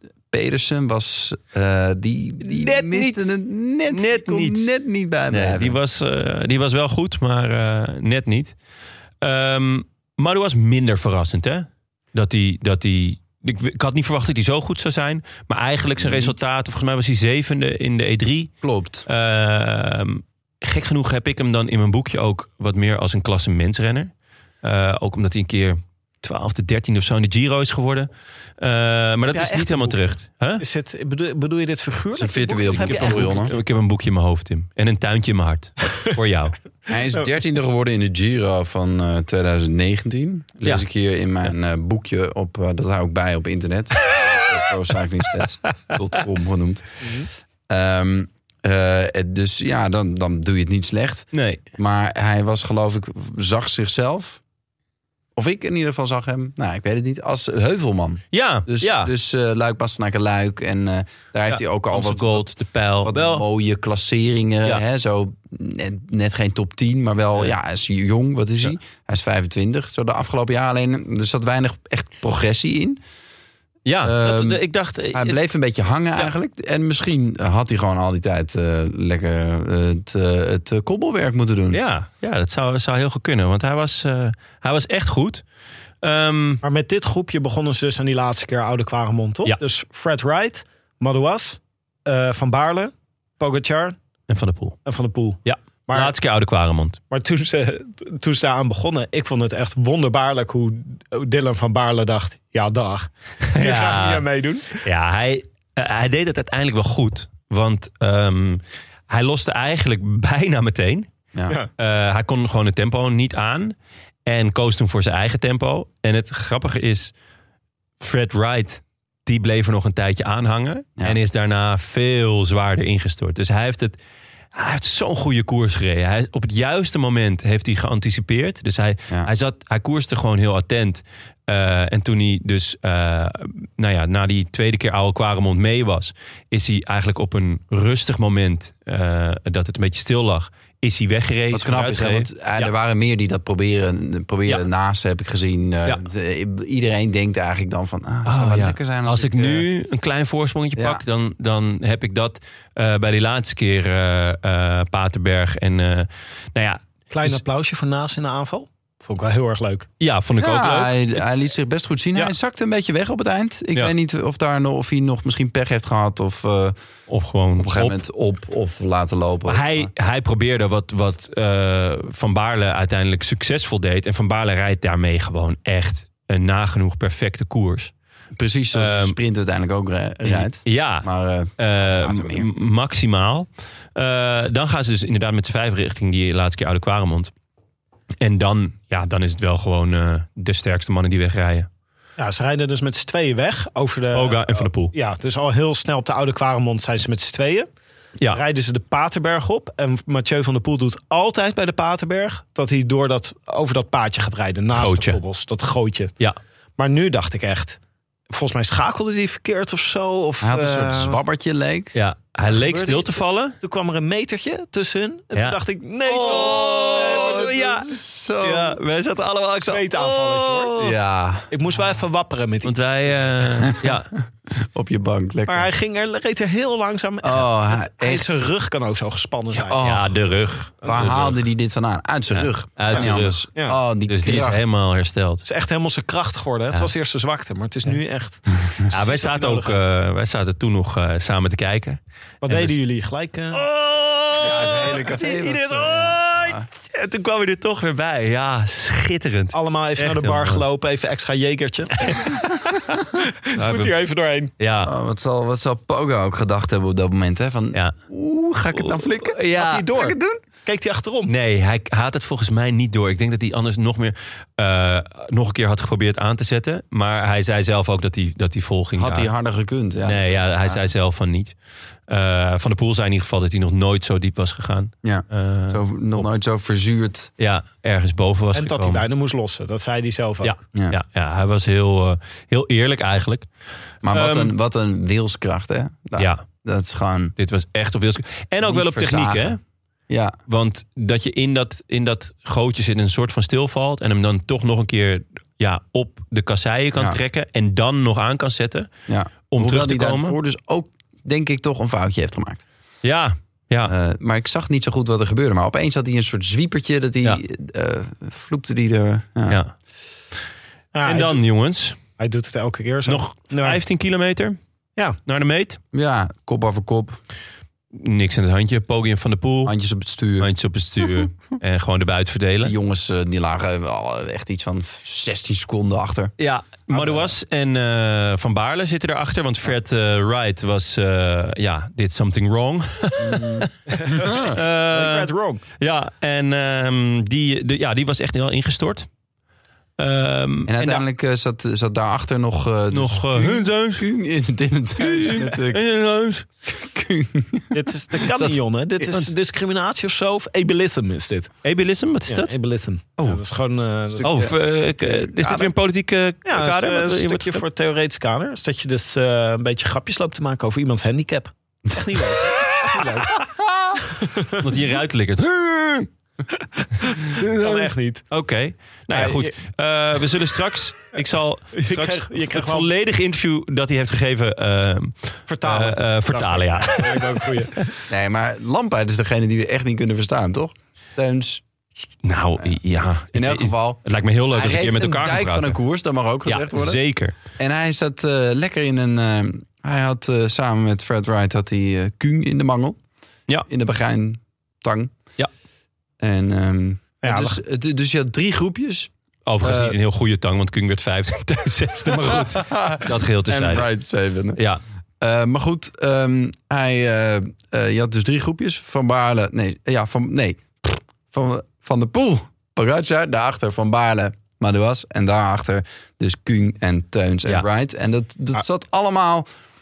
Pedersen was, eh, die, die Net miste niet. het net, Net kon niet. net niet bij mij. Nee, die was, eh, die was wel goed, maar eh, net niet. Ehm, maar dat was minder verrassend, hè? Dat hij... Dat hij ik, ik had niet verwacht dat hij zo goed zou zijn. Maar eigenlijk zijn Niet. resultaat... Volgens mij was hij zevende in de E3. Klopt. Ehm, gek genoeg heb ik hem dan in mijn boekje ook wat meer als een klassementsrenner. Eh ook omdat hij een keer 12e, 13e of zo in de Giro is geworden. Eh, maar dat Ja, is echt niet helemaal een boekje. terecht. Huh? Is het, bedoel, bedoel je dit figuurlijk? Het is een virtueel Of heb je boekje. echt- Jongen. Ik heb een boekje in mijn hoofd, Tim. En een tuintje in mijn hart. Voor jou. Hij is Oh. dertiende geworden in de Giro van eh, 2019. Lees Ja. ik hier in mijn eh, boekje op, eh, dat hou ik bij op internet. procyclingtest.com genoemd. Ehm, eh, dus ja, dan, dan doe je het niet slecht. Nee. Maar hij was geloof ik, zag zichzelf. Of ik in ieder geval zag hem. Nou, ik weet het niet. Als heuvelman. Ja, Dus, ja. dus eh, Luik, Bastenaken, Luik. En eh, daar heeft hij ook al Amstel wat, Gold, de pijl. wat wel, mooie klasseringen. Ja. Hè? Zo net, net geen top 10, maar wel, ja, hij is jong. Wat is hij? Hij is 25. Zo de afgelopen jaar alleen. Er zat weinig echt progressie in. ja, dat- ehm, ik dacht... eh, Hij bleef een beetje hangen eigenlijk. En misschien had hij gewoon al die tijd eh, lekker eh, het, eh, het eh, kobbelwerk moeten doen. Ja, ja dat zou, zou heel goed kunnen. Want hij was, eh, hij was echt goed. Ehm, Maar met dit groepje begonnen ze dus aan die laatste keer oude Quaremont, toch? Ja. Dus Fred Wright, Madouas, eh, Van Baarle, Pogacar en Van der Poel. en Van der Poel. Ja, Maar- laatste keer Oude Kwaremond. Maar toen ze, toen ze daaraan begonnen, ik vond het echt wonderbaarlijk hoe Dylan van Baarle dacht... Ja, dag. Ik ga Ja. niet aan meedoen. Ja, hij, eh, hij deed het uiteindelijk wel goed. Want ehm, hij loste eigenlijk bijna meteen. Ja. Ja. Eh, hij kon gewoon het tempo niet aan. En koos toen voor zijn eigen tempo. En het grappige is, Fred Wright, die bleef er nog een tijdje aanhangen. Ja. En is daarna veel zwaarder ingestort. Dus hij heeft het... Hij heeft zo'n goede koers gereden. Hij, op het juiste moment heeft hij geanticipeerd. Dus hij, Ja. hij, zat, hij koerste gewoon heel attent. Eh, en toen hij dus, eh, nou ja, na die tweede keer oude Quaremont mee was, is hij eigenlijk op een rustig moment eh, dat het een beetje stil lag, is hij weggereden. Wat is knap is, hè, vooruitgereden. want eh, Ja. er waren meer die dat proberen, proberen Ja. naast, heb ik gezien. Eh, Ja. de- iedereen denkt eigenlijk dan van, ah, het zou Ah, wel ja. lekker zijn als, als, ik eh, nu een klein voorsprongetje Ja. pak, dan, dan heb ik dat eh, bij die laatste keer eh, eh, Paterberg. En eh, nou ja, Klein Dus- applausje voor Naas in de aanval. Vond ik wel heel erg leuk. ja, vond ik ook ja, leuk. hij, hij liet zich best goed zien. Ja. Hij zakte een beetje weg op het eind. Ik Ja. weet niet of, daar, nog- of hij nog misschien pech heeft gehad of eh, op Of gewoon een gegeven moment op of laten lopen. Maar hij, hij probeerde wat, wat eh, Van Baarle uiteindelijk succesvol deed. En Van Baarle rijdt daarmee gewoon echt een nagenoeg perfecte koers. Precies zoals de Ehm, sprint uiteindelijk ook re- rijdt. Ja, Maar eh, eh, later meer. m- maximaal. Eh, dan gaan ze dus inderdaad met z'n vijf richting die laatste keer Oude Kwaremond. En dan, ja, dan is het wel gewoon eh, de sterkste mannen die wegrijden. Ja, ze rijden dus met z'n tweeën weg over de... Poga en Van der Poel. Ja, dus al heel snel op de Oude Kwaremond zijn ze met z'n tweeën. Ja. Rijden ze de Paterberg op. En Mathieu van der Poel doet altijd bij de Paterberg... dat hij door dat, over dat paadje gaat rijden. Naast Gootje. de kobbels. Dat gootje. Ja. Maar nu dacht ik echt... Volgens mij schakelde hij verkeerd of zo. Of, hij had Ehm. een eh, soort zwabbertje leek. ja, hij leek gebeurde stil iets. te vallen. Toen kwam er een metertje tussen hun. En Ja. toen dacht ik, nee Oh, toch. Nee, maar- ja. dat is Zo. Ja, wij zaten allemaal... Ik zat- Zweetaanvalletje, hoor. Ja, oh. Ik moest wel even wapperen met Want iets. wij... eh, ja, op je bank. Lekker. Maar hij ging er, reed er heel langzaam. oh, hij, Hij- echt. Zijn rug kan ook zo gespannen zijn. Oh, ja, de rug. Waar De rug. haalde hij dit vandaan? Uit zijn Ja, rug. uit Niet zijn rug. anders. Ja. Oh, die Dus die is kracht. helemaal hersteld. Het is echt helemaal zijn kracht geworden. hè. Het Ja. was eerst zijn zwakte, maar het is nu echt... Ja, wij, dat hij zaten nodig ook, eh, wij zaten toen nog eh, samen te kijken. Wat En Oh, deden dus- jullie? Gelijk... eh, het hele café was, Iedereen, eh, oh, En toen kwam hij er toch weer bij. Ja, schitterend. Allemaal even Echt naar de bar heel mooi. gelopen, even extra jegertje. Moet hier even doorheen. Ja, Oh, wat, zal, wat zal Pogo ook gedacht hebben op dat moment? Hè? Van, ja. Oeh, ga ik het dan flikken? Ja. Had hij door? Ga ik het doen? Keek hij achterom? Nee, hij haat het volgens mij niet door. Ik denk dat hij anders nog meer eh, nog een keer had geprobeerd aan te zetten. Maar hij zei zelf ook dat hij, dat hij vol ging Had hij gaan. harder gekund? Ja. Nee, ja, hij zei zelf van niet. Eh, van de Poel zei in ieder geval dat hij nog nooit zo diep was gegaan. Ja. Eh, Zo, nog nooit zo verzuurd. Ja, ergens boven was En dat hij gekomen. bijna moest lossen. Dat zei hij zelf ook. Ja, Ja. ja. Ja, hij was heel, eh, heel eerlijk eigenlijk. Maar wat, Ehm, een, wat een wilskracht, hè? Nou, Ja, Dat is gewoon... dit was echt op wilskracht. En ook Niet wel op techniek, versagen. hè? Ja, Want dat je in dat, in dat gootje zit en een soort van stilvalt. En hem dan toch nog een keer ja, op de kasseien kan Ja. trekken. En dan nog aan kan zetten ja. om Hoewel terug te die komen. daarvoor dus ook, denk ik, toch een foutje heeft gemaakt. Ja, ja. Eh, maar ik zag niet zo goed wat er gebeurde. Maar opeens had hij een soort zwiepertje. Dat hij Ja. eh, vloepte die er. Ja. ja. Ja, En hij, dan, jongens, hij doet het elke keer zo. nog Ja. 15 kilometer Ja. naar de meet. Ja, kop over kop. Niks in het handje. Podium van de poel. Handjes op het stuur. Handjes op het stuur. en gewoon de buit verdelen. Die jongens eh, die lagen wel echt iets van 16 seconden achter. Ja, Madouas en eh, Van Baarle zitten erachter. Want Fred eh, Wright was, eh, ja, did something wrong. Eh, Mm. Ah. Fred Wrong. ja, en ehm, die, de- ja, die was echt heel ingestort. Ehm, en En uiteindelijk eh, zat, zat daarachter nog... eh, dus nog... eh, Kuhn- hun zeus, Kuhn in het- in het huis. In het, eh, hun zeus. Kuhn. Dit is de kanion, hè? Dit is discriminatie of zo. Of ableism is dit. Ableism, wat is Ja, dat? ableism. Ja, dat is gewoon... eh, dat is- Oh, v- eh, k- eh, is dit weer een politiek eh, Ja, dat kader? is, eh, Wat- een je wordt- stukje voor het theoretisch kader. Is dat je dus eh, een beetje grapjes loopt te maken over iemands handicap. Echt niet leuk. Omdat hij eruit likkert. Oké. kan echt niet. Nou ja, Maar goed. je- Eh, we zullen straks... Ik zal straks krijgt- je het krijgt wel- volledige interview dat hij heeft gegeven... ehm, Vertalen. Eh, eh, vertalen, ja. Dat vind ik ook een goeie. Nee, maar Lampaard is degene die we echt niet kunnen verstaan, toch? Teuns, Nou, ja. in elk geval... Het lijkt me heel leuk als ik hij een keer met reed elkaar een ga dijk van praten. een koers, dat mag ook gezegd ja, worden. zeker. En hij zat eh, lekker in een. eh, hij had eh, samen met Fred Wright had hij eh Kuhn in de mangel. Ja. In de begijntang. Ja. En ehm, Ja, dus, eh, du- dus je had drie groepjes. Overigens Eh, niet een heel goede tang, want Kung werd vijfde en Teun zesde. Maar goed, dat geheel en terzijde. Wright zeven. Ja, Eh, maar goed, ehm, hij, eh, eh, je had dus drie groepjes. Van Baarle, nee, eh, ja, van, nee. Van, van de Poel, Pogacar, daarachter Van Baarle, Madouas. En daarachter dus Kuhn en Teuns en Ja. Wright. En dat, dat zat allemaal...